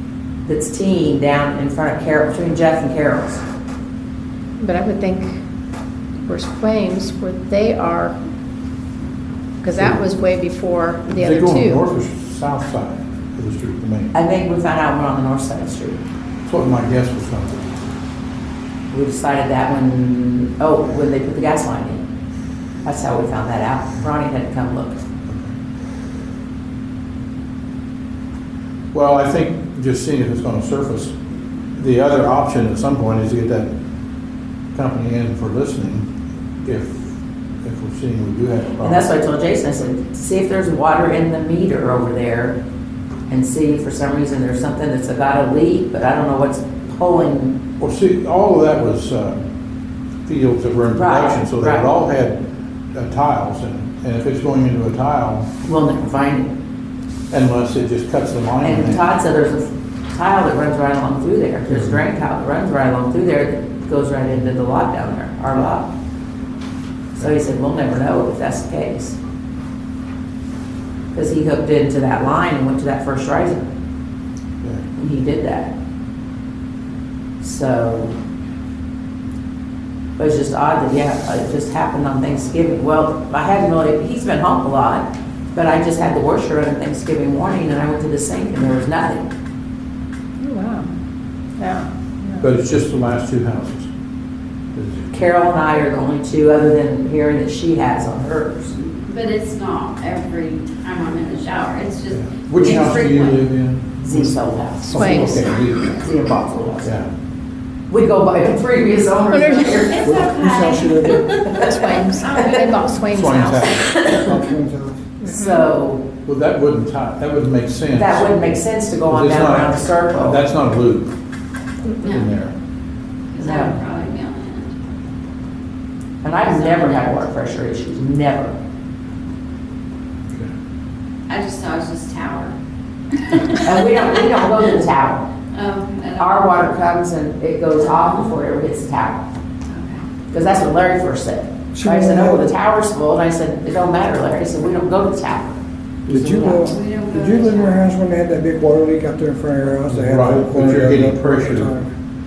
that's teen down in front of Carol, between Jeff and Carol's. But I would think where's Flames, where they are, because that was way before the other They go on the north two. or south side of the street, the main. I think we found out we're on the north side of the street. That's what my guess was going to be. We decided that when, oh, when they put the gas line in. That's how we found that out. Ronnie had to come look. Well, I think just seeing if it's gonna surface, the other option at some point is to get that company in for listening, if, if we're seeing we do have a problem. And that's what I told Jason, I said, see if there's water in the meter over there and see if for some reason there's something that's got a leak, but I don't know what's pulling. Well, see, all of that was, uh, fields that were in Right, production, so they right. had all had uh, tiles, and, and if it's going into a tile, We'll never find it. unless it just cuts the line. And Todd said there's a tile that runs right along through there. There's a drain tile that runs right along through there that goes right into the lot down there, our lot. So he said, we'll never know if that's the case. Because he hooked into that line and went to that first riser. Yeah. And he did that. So, but it's just odd that, yeah, it just happened on Thanksgiving. Well, I hadn't really, he's been home a lot, but I just had the washer on Thanksgiving morning and I went to the sink and there was nothing. Oh, Wow, yeah. But it's just the last two houses. Carol and I are the only two, other than hearing that she has on hers. But it's not every time I'm in the shower, it's just. Which house do you live infrequent. in? Z's old house, Swings. Okay, you- Z and Bob's old house. yeah. We go by the previous owners here. It's Where- Whose house you okay. live in? Swaim's, they bought Swaim's Swain's house. So Well, that wouldn't tie, that wouldn't make sense. that wouldn't make sense to go on It's down not- around the circle. That's not a loop in Uh-huh. No, there. because that would probably be on the end. And I've never had water pressure issues, never. I just thought it was just tower. And we don't, we don't go to the tower. Um, and- Our water comes and it goes off before it ever hits the tower. Okay. Because that's what Larry first said. I said, oh, the tower's full. And I said, it don't matter, Larry. He said, we don't go to the tower. Did you, uh, We don't go did you to live in your town. house when they had that big water leak out there in front of your house? They had a Right, whole but corner you're of it getting up all the pressure. time.